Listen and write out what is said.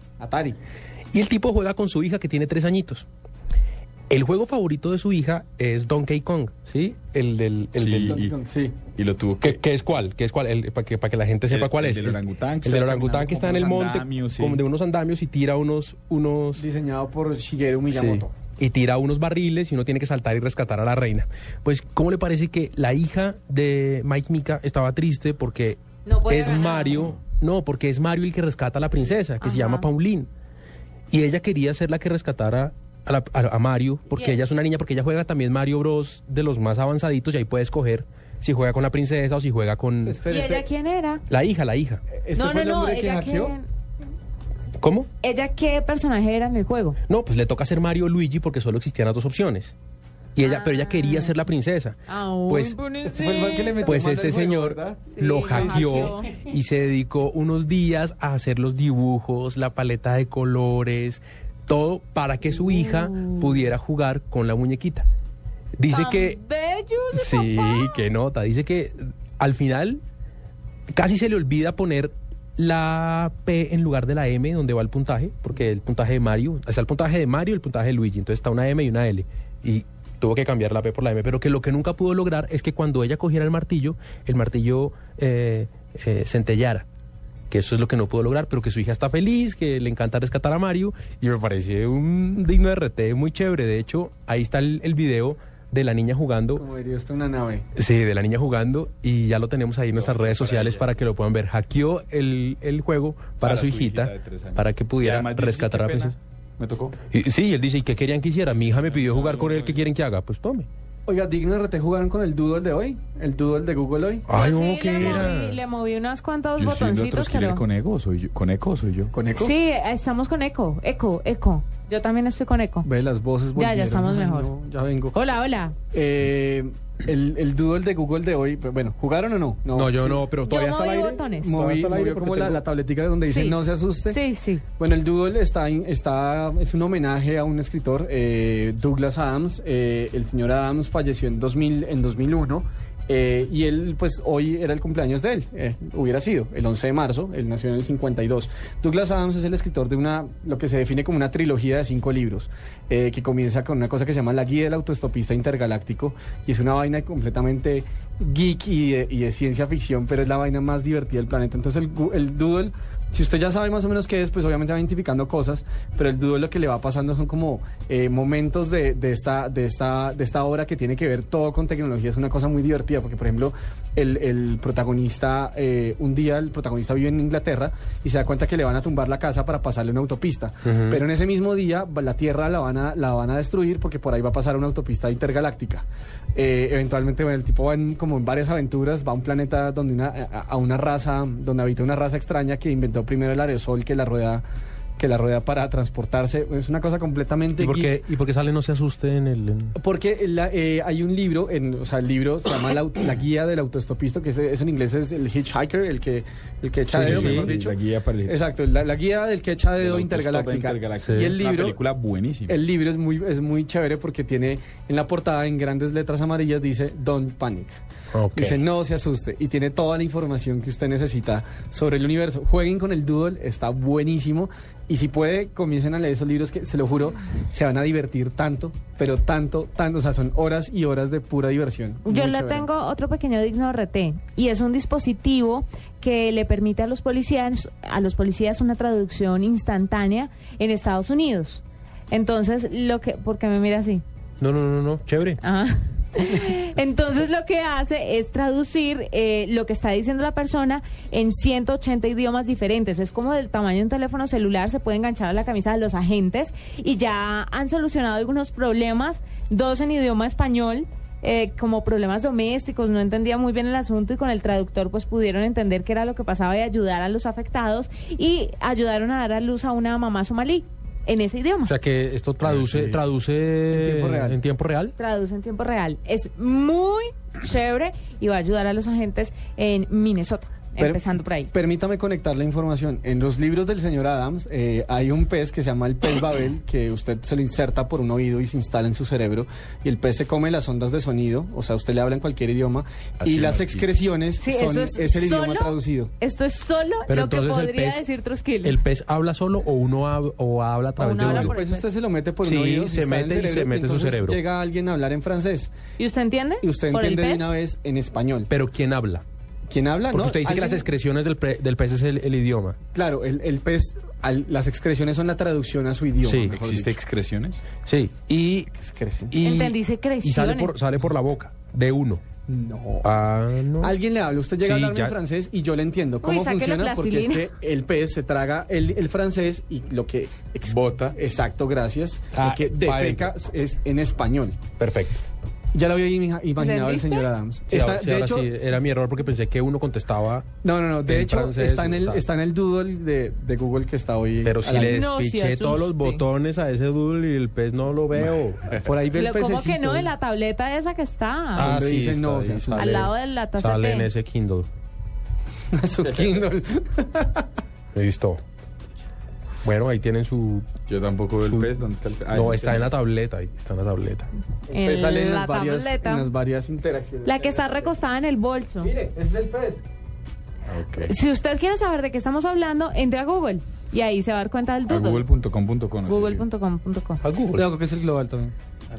Atari. Y el tipo juega con su hija que tiene tres añitos. El juego favorito de su hija es Donkey Kong, ¿sí? El del... El Sí, del Donkey Kong, Sí. Y lo tuvo ¿Qué, que... qué es cuál? ¿Qué es cuál? Para que, pa' que la gente sepa El- cuál el es. del orangután, que El del está orangután que está en caminando el con unos monte, andamios, sí. como de unos andamios y tira unos... unos Diseñado por Shigeru Miyamoto. Sí. Y tira unos barriles y uno tiene que saltar y rescatar a la reina. Pues, ¿cómo le parece que la hija de Mike Mika estaba triste porque No puede es ganar. Mario? No, porque es Mario el que rescata a la princesa, que se Ajá. llama Pauline. Y ella quería ser la que rescatara a, la- a- a Mario, porque Bien. ella es una niña, porque ella juega también Mario Bros. de los más avanzaditos y ahí puede escoger si juega con la princesa o si juega con... Espera, ¿Y ella este, quién era? La hija, la hija. este no, fue no, el no, hombre que ella hackeó. qué, ¿Cómo? ella qué personaje era en el juego. No, pues le toca ser Mario o Luigi porque solo existían las dos opciones. Y ella, pero ella quería Ah. ser la princesa. Pues, Este fue el que le metió pues mano este al juego, señor ¿verdad? Sí, lo lo hackeó hackeó. y se dedicó unos días a hacer los dibujos, la paleta de colores, todo para que su hija Mm. pudiera jugar con la muñequita. Dice que Sí, qué nota. Dice que al final casi se le olvida poner la P en lugar de la M donde va el puntaje, porque el puntaje de Mario, está el puntaje de Mario y el puntaje de Luigi, entonces está una M y una L. Y tuvo que cambiar la P por la M, pero que lo que nunca pudo lograr es que cuando ella cogiera el martillo, el martillo eh, eh, centellara. Que eso es lo que no pudo lograr, pero que su hija está feliz, que le encanta rescatar a Mario. Y me parece un digno de RT muy chévere. De hecho, ahí está el, el video de la niña jugando Como diría usted, una nave. Sí, de la niña jugando y ya lo tenemos ahí en nuestras redes para sociales ella. para que lo puedan ver. Hackeó el, el juego para, su hijita, de tres años. para que Y pudiera además dice, rescatar a qué la pena, princesa. Me tocó. Y- sí, él dice, ¿y qué querían que hiciera? Mi hija me pidió jugar con no, él, ¿qué no. quieren que haga? Pues tome. Oiga, digno de RT jugaron con el doodle de hoy. El doodle de Google hoy. Ay, Yo no, sí, ¿qué le era? moví, le moví unas cuantas Yo soy de botoncitos, otros killer pero... con ego, soy yo. Con eco, soy yo. ¿Con eco? Sí, eh, estamos con eco, eco, eco. Yo también estoy con eco. Ve, las voces Ya, ya volvieron. estamos Ay, mejor. no, ya vengo. Hola, hola. Eh, el, el doodle de Google de hoy, pues, bueno, ¿jugaron o no? No, yo sí. no, pero Yo todavía está al moví aire. botones. Estaba Moví, hasta el aire movió porque como la, tengo- la tabletica donde dice Sí. no se asuste. Sí, sí. Bueno, el Doodle está, in- está, es un homenaje a un escritor, eh, Douglas Adams. Eh, el señor Adams falleció en, 2000, en 2001 eh, y él, pues hoy era el cumpleaños de él. eh, hubiera sido el 11 de marzo, él nació en el 52. Douglas Adams es el escritor de una, lo que se define como una trilogía de cinco libros, eh, que comienza con una cosa que se llama La Guía del Autoestopista Intergaláctico y es una vaina completamente geek y de, y de ciencia ficción, pero es la vaina más divertida del planeta. Entonces, el, gu- el Doodle si usted ya sabe más o menos qué es, pues obviamente va identificando cosas, pero el duelo que le va pasando son como eh, momentos de, de esta, de, esta, de esta obra que tiene que ver todo con tecnología. Es una cosa muy divertida, porque por ejemplo, el, el protagonista, eh, un día el protagonista vive en Inglaterra y se da cuenta que le van a tumbar la casa para pasarle una autopista. Pero en ese mismo día va- la Tierra la van, a, la van a destruir porque por ahí va a pasar una autopista intergaláctica. Eh, eventualmente bueno, el tipo va en, como en varias aventuras, va a un planeta donde una, a, a una raza, donde habita una raza extraña que inventó primero el aerosol que la rueda que la rueda para transportarse. Es una cosa completamente ¿Y por, geek. qué, ¿Y por qué sale no se asuste en el...? en- Porque la- eh, hay un libro, en, o sea, el libro se llama La, aut- la guía del autoestopista, que es, es en inglés es el hitchhiker, el que, el que echa Sí, sí, dedo, sí, mejor sí, dicho. la guía para el- Exacto, la, la guía del que echa dedo Del intergaláctica. autostop intergaláctico. Y Es el Una libro, película buenísima. el libro es muy, es muy chévere porque tiene en la portada en grandes letras amarillas dice Don't Panic. Ok. Dice no se asuste y tiene toda la información que usted necesita sobre el universo. Jueguen con el Doodle, está buenísimo. Y si puede, comiencen a leer esos libros que se lo juro, se van a divertir tanto, pero tanto, tanto. O sea, son horas y horas de pura diversión. Yo Muy le chévere. tengo otro pequeño digno RT y es un dispositivo que le permite a los policías a los policías una traducción instantánea en Estados Unidos. Entonces, lo que porque me mira así. No, no, no, no, chévere. Ah. Entonces lo que hace es traducir eh, lo que está diciendo la persona en 180 idiomas diferentes. Es como del tamaño de un teléfono celular, se puede enganchar a la camisa de los agentes y ya han solucionado algunos problemas, dos en idioma español. eh, como problemas domésticos, no entendía muy bien el asunto y con el traductor pues pudieron entender qué era lo que pasaba y ayudar a los afectados y ayudaron a dar a luz a una mamá somalí en ese idioma. O sea que esto traduce... Sí. traduce En tiempo real. en tiempo real. traduce en tiempo real. Es muy chévere y va a ayudar a los agentes en Minnesota. Per- empezando por ahí. Permítame conectar la información. En los libros del señor Adams eh, hay un pez que se llama el pez Babel, que usted se lo inserta por un oído y se instala en su cerebro. Y el pez se come las ondas de sonido, o sea, usted le habla en cualquier idioma. Así y las es, sí. excreciones Sí, son, eso es, es el solo- idioma traducido. Esto es solo Pero lo que entonces el podría pez- decir Trotskiel. ¿El pez habla solo o uno hab- o habla a través uno de habla uno? por el Pues usted se lo mete por Sí, un oído, se instala en el mete y se mete en su entonces cerebro. Llega alguien a hablar en francés ¿Y usted entiende? y usted ¿Por el entiende de pez? una vez en español. Pero ¿quién habla? ¿Quién habla? Ah, Porque No, usted dice que las alguien- excreciones del, pre- del pez es el, el idioma. Claro, el, el pez, al- las excreciones son la traducción a su idioma. Sí. mejor ¿Existe dicho. excreciones? Sí. Y, Excreción. y, Entendí, se y sale, creció. por, sale por la boca de uno. No. Ah, no. Alguien le habla, usted llega a Sí, hablarme ya. en francés y yo le entiendo Uy, cómo saque la funciona porque es que plastilina. el pez se traga el, el francés y lo que ex- Bota. Exacto, gracias. Ah, lo que pa' defeca es en español. Perfecto. Ya lo había ima- imaginado el ¿Entendiste? señor Adams. Sí, Está- ahora- sí, de ahora hecho, sí, era mi error porque pensé que uno contestaba, no, no, no. De en hecho, francés, está en el tal. está en el doodle de, de Google que está hoy. pero si al le aire. No, sí, despiché todos los asuste. botones a ese doodle y el pez no lo veo. por ahí ve el Lo- ¿Cómo que pececito. no? De la tableta esa que está. Ah, sí, está no, ahí, sí, sí, sale- Al lado de la taza Sale té. en ese Kindle. Su Kindle. Listo. Bueno, ahí tienen su... Yo tampoco veo su- el pez. ¿Dónde está el pez? Ah, no, ese está sí. en la tableta, ahí, está en la tableta. En Pues sale en la las varias tableta. en las varias interacciones. La que está recostada en el bolso. Mire, ese es el pez. Ah, Ok. Si usted quiere saber de qué estamos hablando, entre a Google y ahí se va a dar cuenta del A doodle. google.com.co. no sé si- Google.com.co. Ah. A Google. Creo que es el global también.